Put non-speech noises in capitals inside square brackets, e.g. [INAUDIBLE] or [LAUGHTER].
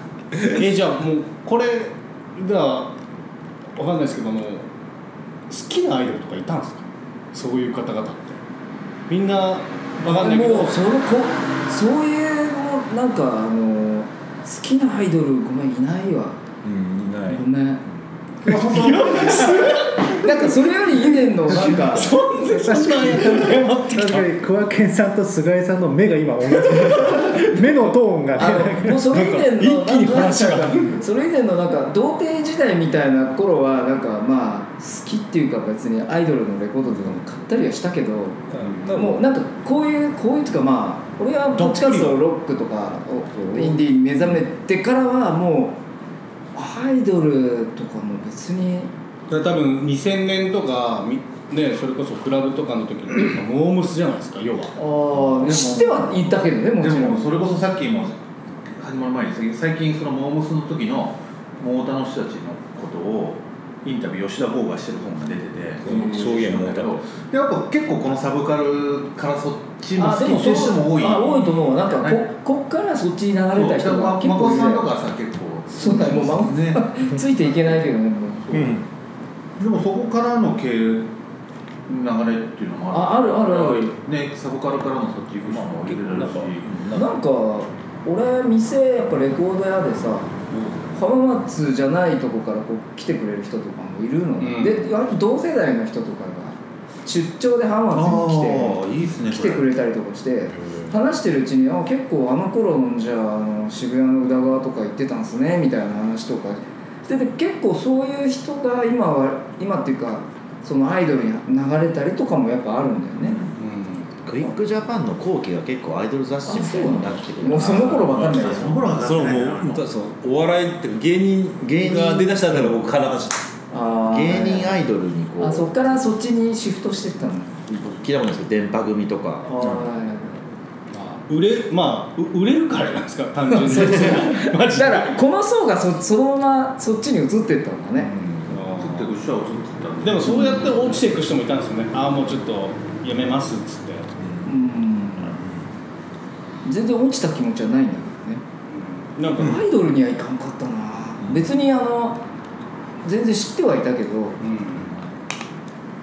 えじゃあもうこれじゃあ分かんないですけども好きなアイドルとかいたんですかそういう方々ってみんな分かんないけどもうそのこそういうのなんかあの好きなアイドルごめんいないわうんいないごめんなんかそれより以前のなんか [LAUGHS] そんなそんな謝ってき確たかに桑健さんと菅井さんの目が今同じ目のトーンがあのもうそれ以前のなんか一気に話がなんかそれ以前のなんか童貞時代みたいな頃はなんかまあ好きっていうか別にアイドルのレコードとかも買ったりはしたけどもうなんかこういうこういうとかまあ俺はどっちかっていうとロックとかをインディーに目覚めてからはもうアイドルとかも別に多分2000年とかみねそれこそクラブとかの時ってモームスじゃないですか要はああ知ってはいたけどねもでちろもんそれこそさっきも始まる前にですね最近そのモームスの時のモータの人たちのことをインタビュー吉田剛がしてる本が出ててうん証言なんだけどでやっぱ結構このサブカルからそっちもあ好できもにする人も多いあ多いと思うなんかこねこっからそっちに流それうた北人が川結真構子いさんるとかさ結構そうだよもう真子ねついていけないけどねもううんでもそこからの経流れっていうのもあるああるあるあるねサブカルからもそっち行く人もいるだろうしなんか俺店やっぱレコード屋でさ浜松じゃないとこからこう来てくれる人とかもいるの、うんで割と同世代の人とかが出張で浜松に来てあーいいっすね来そてくれたりとかして話してるうちにあ結構あの頃のじゃああの渋谷の宇田川とか行ってたんすねみたいな話とかでで結構そういう人が今は今っていうかそのアイドルに流れたりとかもやっぱあるんだよね、うクイックジャパンの後期が結構アイドル雑誌みたいになってくるもうその頃わかんないよその頃はそれはもうそうお笑いっていうか芸人芸人が出だしたから僕金橋あー芸人アイドルにこうあそっからそっちにシフトしてったの聞いたことないですけど電波組とかん、売れまあう売れるからじゃないですか単純に [LAUGHS] マだジでからこの層がそそのままそっちに移ってったんだね、ってく人は映ってたんでもそうやって落ちていく人もいたんですよねああもうちょっとやめますっつってうん、全然落ちた気持ちはないんだけなんか、どねアイドルにはいかんかったな、別にあの全然知ってはいたけどうん、